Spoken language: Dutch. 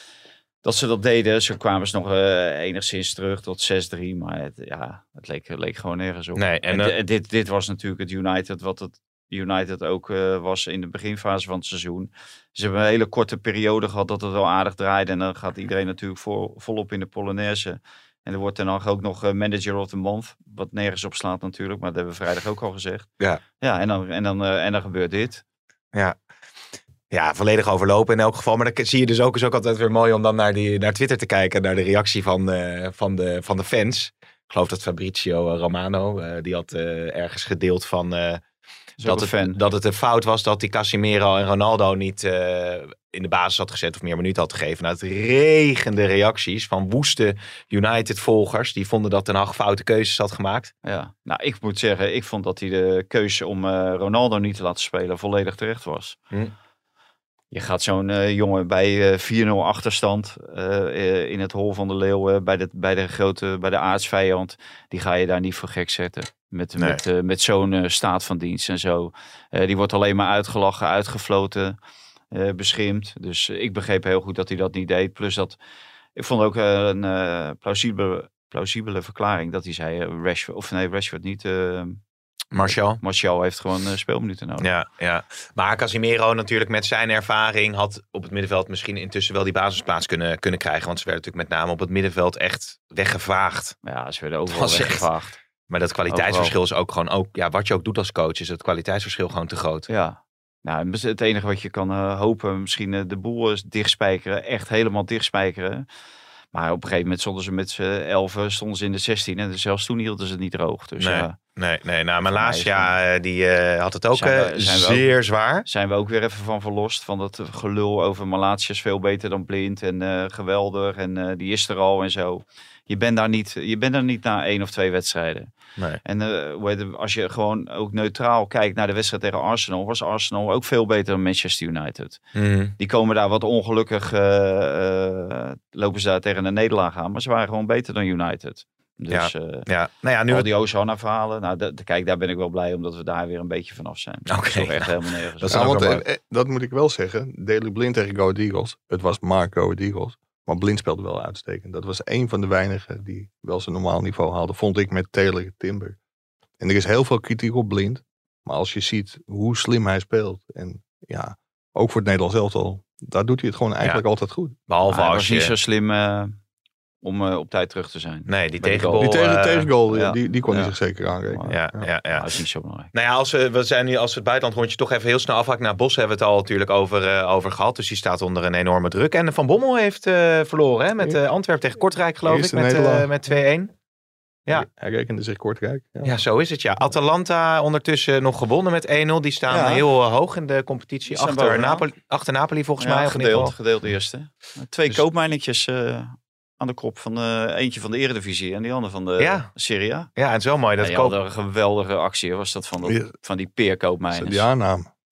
Dat ze dat deden, ze kwamen ze nog eh, enigszins terug tot 6-3, maar het, ja, het leek, leek gewoon nergens op. Nee, en, En, eh, di- dit, dit was natuurlijk het United wat het United ook eh, was in de beginfase van het seizoen. Ze hebben een hele korte periode gehad dat het wel aardig draaide. En dan gaat iedereen natuurlijk vol, volop in de Polonaise. En er wordt dan ook nog eh, manager of the month. Wat nergens op slaat natuurlijk, maar dat hebben we vrijdag ook al gezegd. Ja. Ja, en dan, en dan, eh, en dan gebeurt dit. Ja, volledig overlopen in elk geval. Maar dan zie je dus ook, is ook altijd weer mooi om dan naar, die, naar Twitter te kijken. Naar de reactie van, eh, van, de, van de fans. Ik geloof dat Fabrizio eh, Romano, eh, die had eh, ergens gedeeld van... eh, dat een het, fan. dat het een fout was dat die Casimiro en Ronaldo niet eh, in de basis had gezet of meer minuten had gegeven. Nou, het regende reacties van woeste United-volgers. Die vonden dat Ten Hag foute keuzes had gemaakt. Ja. Nou, ik moet zeggen, ik vond dat hij de keuze om eh, Ronaldo niet te laten spelen volledig terecht was. Hm. Je gaat zo'n eh, jongen bij eh 4-0 achterstand eh, eh, in het hol van de leeuwen, bij de, bij de grote, bij de aardsvijand, die ga je daar niet voor gek zetten. Met, Nee. met, eh, met zo'n eh, staat van dienst en zo. Eh, die wordt alleen maar uitgelachen, uitgefloten, eh, beschimpt. Dus ik begreep heel goed dat hij dat niet deed. Plus dat, ik vond ook eh, een eh, plausibele, plausibele verklaring dat hij zei, eh, Rashford, of nee, Rashford niet, eh, Martial. Martial heeft gewoon eh, speelminuten nodig. Ja, ja, maar Casimiro natuurlijk met zijn ervaring had op het middenveld misschien intussen wel die basisplaats kunnen, kunnen krijgen. Want ze werden natuurlijk met name op het middenveld echt weggevaagd. Ja, ze werden overal was echt- weggevaagd. Maar dat kwaliteitsverschil is ook gewoon, ook, ja, wat je ook doet als coach, is het kwaliteitsverschil gewoon te groot. Ja. Nou, en het enige wat je kan eh, hopen, misschien eh, de boel is dichtspijkeren. Echt helemaal dichtspijkeren. Maar op een gegeven moment stonden ze met z'n elfen, stonden ze in de 16. En zelfs toen hielden ze het niet droog. Dus Nee. ja, Nee, nee, nou, Voor mij is Malasia die eh, had het ook Zijn we- eh, zijn we ook- zeer zwaar. zijn we ook weer even van verlost. Van dat gelul over Malatia is veel beter dan blind. En eh, geweldig. En eh, die is er al en zo. Je bent daar niet, je bent daar niet na één of twee wedstrijden. Nee. En eh, hoe heet het, als je gewoon ook neutraal kijkt naar de wedstrijd tegen Arsenal, was Arsenal ook veel beter dan Manchester United. Mhm. Die komen daar wat ongelukkig, eh, eh, lopen ze daar tegen een nederlaag aan, maar ze waren gewoon beter dan United. Dus eh Ja, nou ja, nu al het- die Osana-verhalen, nou, dat- kijk, daar ben ik wel blij om dat we daar weer een beetje vanaf zijn. dat Oké, is toch echt nou, helemaal nergens. dat is op. Ja, ook want wel eh, mooi. eh, dat moet ik wel zeggen. Daley Blind tegen Go Ahead Eagles. Het was maar Go Ahead Eagles. Maar Blind speelde wel uitstekend. Dat was een van de weinigen die wel zijn normaal niveau haalde. Vond ik met Taylor Timber. En er is heel veel kritiek op Blind. Maar als je ziet hoe slim hij speelt. En ja, ook voor het Nederlands elftal. Daar doet hij het gewoon eigenlijk altijd goed. behalve Maar hij als was je... niet zo slim eh, om eh, op tijd terug te zijn. Nee, die Bij die tegengoal. Die tegen, eh, tegengoal, ja. die, die kon hij Ja. zich zeker aanrekenen. Ja, ja, ja. Dat is niet zo belangrijk. Nou ja, als we, we zijn nu, als we het buitenlandrondje toch even heel snel afhaken. Naar Bos hebben we het al natuurlijk over, eh, over gehad. Dus die staat onder een enorme druk. En Van Bommel heeft eh, verloren hè, met eh Antwerpen tegen Kortrijk, geloof Eerste ik. Met, eh, nederlaag. met 2-1. Ja. Hij rekende zich kortrijk. Ja. Ja, zo is het ja. Atalanta ondertussen nog gewonnen met 1-0. Die staan Ja. heel eh, hoog in de competitie. Die staan Achter bovenaan. Napoli, achter Napoli volgens Ja, mij. Of in ieder gedeeld, geval. gedeeld eerste. Twee Dus- koopmijnetjes eh, aan de kop. Van, eh, eentje van de Eredivisie en die andere van de Ja. Serie A. Ja, en zo mooi. Dat Dat ja, koop- wat een geweldige actie was dat van, dat, Ja. van die Zet peerkoopmijners. die aannaam.